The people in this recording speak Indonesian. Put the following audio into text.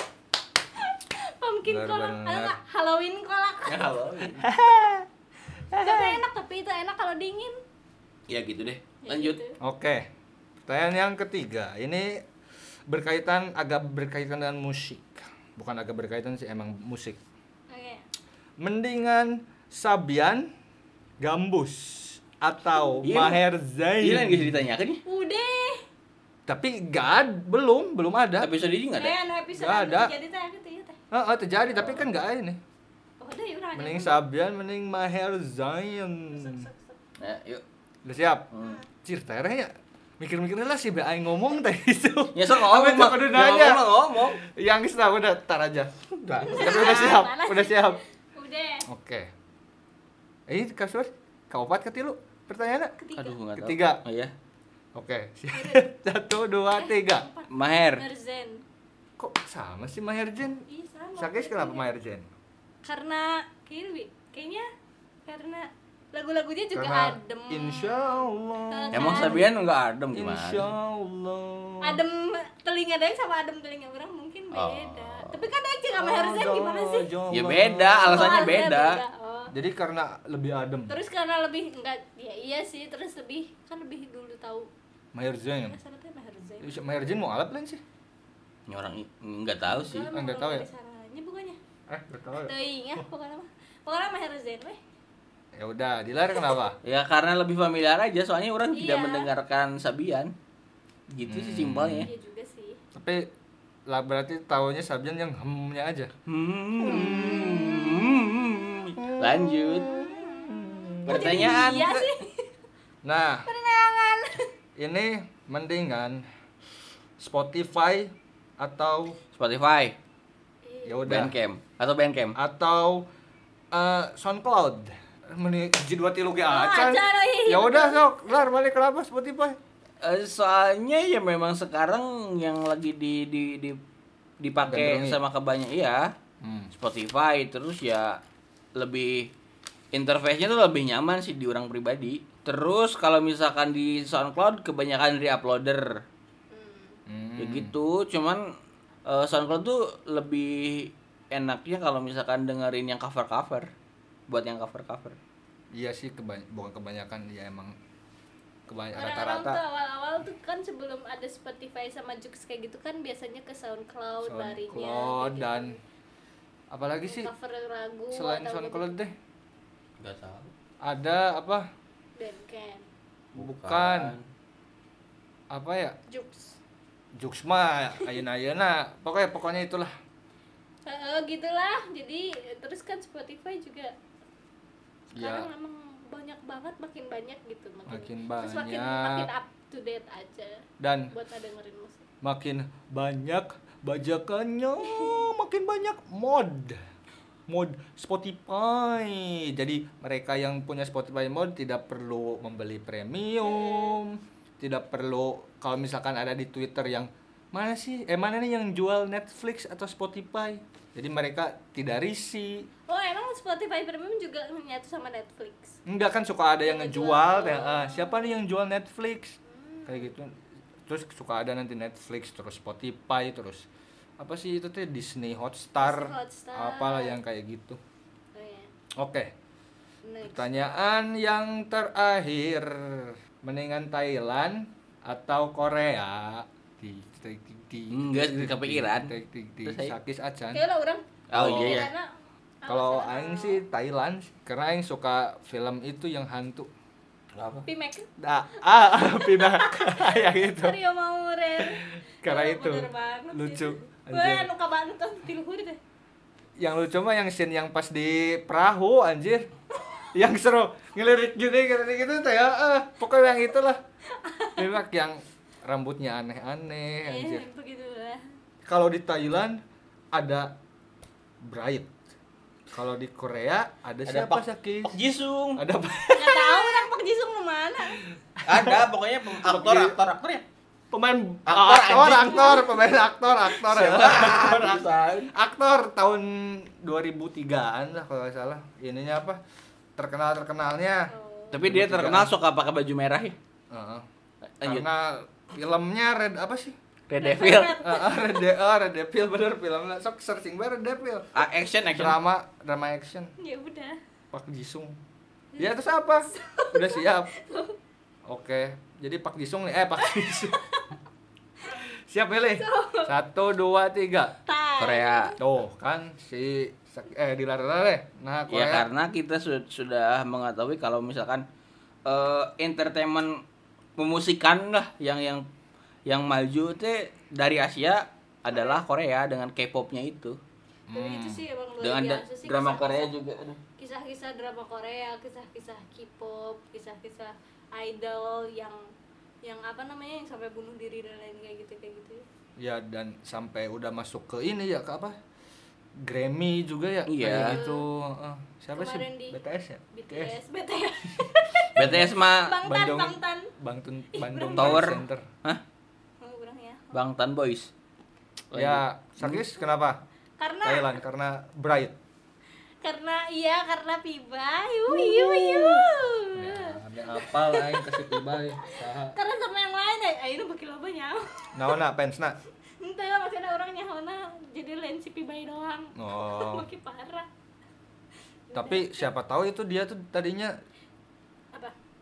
Pumpkin kolak. Ada? Halloween kolak. Ya halo. tapi enak tapi itu enak kalau dingin. Ya gitu deh. Ya Lanjut. gitu. Oke. Pertanyaan yang ketiga. Ini berkaitan agak berkaitan dengan musik. Bukan agak berkaitan sih emang musik. Oke. Mendingan Sabian Gambus atau Iya, Maher Zain. Iya yang bisa ditanyakan nih. Udah. Tapi gak belum, belum ada. Episode ini enggak ada. Eh, anu episode Nggak ada. Jadi teh teh. Ah, ah, terjadi tapi kan gak ada nih. Oh, ya. Mending Sabian, mending Maher Zain. Nah, yuk. Udah siap? Hmm. Tereh ya. Mikir-mikir lah sih, Aing ngomong tadi itu. Ya Apa ngomong, Mak. kudu Ya, nanya? ngomong, ngomong. Yang kita udah tar aja. Udah, udah siap, udah siap. Udah. Oke. Eh, kasur, kaopat ketilu pertanyaannya. Ketiga. Aduh, enggak tahu. Ketiga. Oh iya. Oke, siap. Satu, dua, tiga. Empat. Maher. Merzen. Kok sama sih Maher Jen? Iya sama. Sakis kenapa Maher Jen? Karena kayaknya kayaknya karena lagu-lagunya juga Karena adem. Insya Allah. Kan? Emang Sabian enggak adem gimana? Insya Allah. Adem telinga dia sama adem telinga orang mungkin beda. Oh. Tapi kan aja sama Merzen gimana sih? Ya beda, alasannya Oh, beda. Oh. Jadi karena lebih adem. Terus karena lebih enggak ya iya sih, terus lebih kan lebih dulu tahu Maher Jen. Rasanya teh Merzen. Maher Jen mau alap lain sih? Ini orang enggak tahu sih. Soalnya enggak emang tahu ya? Saranya bukannya. Eh, gak tahu ya. Teuing ya pokoknya mah. Pokoknya Merzen weh. Ya udah, Dilar kenapa? Ya karena lebih familiar aja, soalnya orang tidak Iya. mendengarkan Sabian. Gitu sih Hmm. simpelnya. Iya juga sih. Tapi lah berarti tahunya Sabian yang hemnya aja. Hmm. Lanjut. Pertanyaan. Iya sih. Nah, Pertanyaan. ini mendingan Spotify atau Spotify, ya udah Bandcamp atau Bandcamp. atau eh, SoundCloud. Hiji dua tilu ge Oh, acan. oh Ya udah sok, Lar balik kenapa Spotify? Eh, soalnya ya memang sekarang yang lagi di di di dipakai sama kebanyakan iya Hmm. Spotify terus ya lebih interface-nya tuh lebih nyaman sih di orang pribadi. Terus kalau misalkan di SoundCloud kebanyakan re-uploader. Hmm. Ya gitu, cuman eh, SoundCloud tuh lebih enaknya kalau misalkan dengerin yang cover-cover buat yang cover-cover. Iya sih kebany bukan kebanyakan ya emang kebanyakan rata-rata awal-awal tuh kan sebelum ada Spotify sama Joox kayak gitu kan biasanya ke SoundCloud, larinya SoundCloud dan gitu. apalagi sih cover lagu selain SoundCloud deh Gak tahu. ada apa Bandcamp, bukan apa ya Joox. Jux mah ayeuna-ayeuna pokoknya pokoknya itulah Heeh, gitulah. Jadi terus kan Spotify juga Ya. sekarang emang banyak banget makin banyak gitu Makin terus makin banyak. makin up to date aja dan buat dengerin musik. makin banyak bajakannya makin banyak mod mod Spotify jadi mereka yang punya Spotify mod tidak perlu membeli premium tidak perlu kalau misalkan ada di Twitter yang mana sih eh mana nih yang jual Netflix atau Spotify jadi mereka tidak risih Oh Spotify Premium juga nyatu sama Netflix. enggak kan suka ada yang Yang ngejual ya, ah, siapa nih yang jual Netflix kayak gitu terus suka ada nanti Netflix terus Spotify terus apa sih itu tuh Disney Hotstar, Disney Hotstar. apalah yang kayak gitu Oh iya. oke Next. pertanyaan yang terakhir mendingan Thailand atau Korea di di di di Enggak, kepikiran. di di di sakis acan Kayak lah orang. Oh, iya ya. Karena kalau aing sih Thailand karena aing suka film itu yang hantu Apa? P-Maker. Nah, ah, pindah yang itu. Maurer. Karena itu banget lucu. anjir. Wah, kabanget tuh tiluhur deh. Yang lucu mah yang scene yang pas di perahu anjir. yang seru ngelirik gini ngelirik gitu teh eh, pokoknya yang itulah. Memang yang rambutnya aneh-aneh anjir. Eh, begitulah. Kalau di Thailand ada Bright. Kalau di Korea ada, Ada siapa Pak? Pak Jisung. Ada Enggak tahu orang Pak Jisung lu mana. Ada pokoknya aktor aktor aktor ya. pemain Aktor, aktor, aktor, pemain aktor, aktor, ya. Aktor, Aktor. aktor tahun 2003-an lah kalau nggak salah. Ininya apa? Terkenal terkenalnya. Oh. Tapi dia terkenal suka pakai baju merah ya. Karena filmnya Red apa sih? Red Devil. Heeh, Red, De oh, Red Devil bener filmnya. Sok searching bae Red Devil. Ah, action action. Drama, drama action. Ya udah. Pak Jisung. Ya terus apa? Udah siap. Oke. Jadi Pak Jisung nih, eh Pak Jisung. siap milih. Satu, dua, tiga. Tai. Korea. Tuh kan si eh dilarang deh. Nah, Ya Korea. karena kita su- sudah mengetahui kalau misalkan eh, entertainment pemusikan lah yang yang yang maju teh dari Asia adalah Korea dengan K-popnya itu. Tapi itu sih emang luar Dengan biasa sih. drama kisah-kisah- Korea juga. Kisah-kisah drama Korea, kisah-kisah K-pop, kisah-kisah idol yang yang apa namanya yang sampai bunuh diri dan lain kayak gitu kayak gitu ya. Ya dan sampai udah masuk ke ini ya ke apa? Grammy juga ya Iya. kayak gitu. Heeh. siapa Kemarin sih? BTS ya? BTS, BTS, BTS mah Bangtan, Bandung. Bangtan. Bangtun Ih, Bandung. Tower. Center. Hah? Oh, ya. Bangtan Boys. Ya, Sakis kenapa? Karena Thailand karena Bright. karena iya karena piba. Yu yu yu. Ya, ada apa lain kasih tiba ya. Saha. Karena sama yang lain ya, ayo pakai loba nyawa. Naona pensna. Entah lah masih ada orang nyahona jadi lain si pibai doang. Oh. Makin parah. Tapi siapa tahu itu dia tuh tadinya Apa?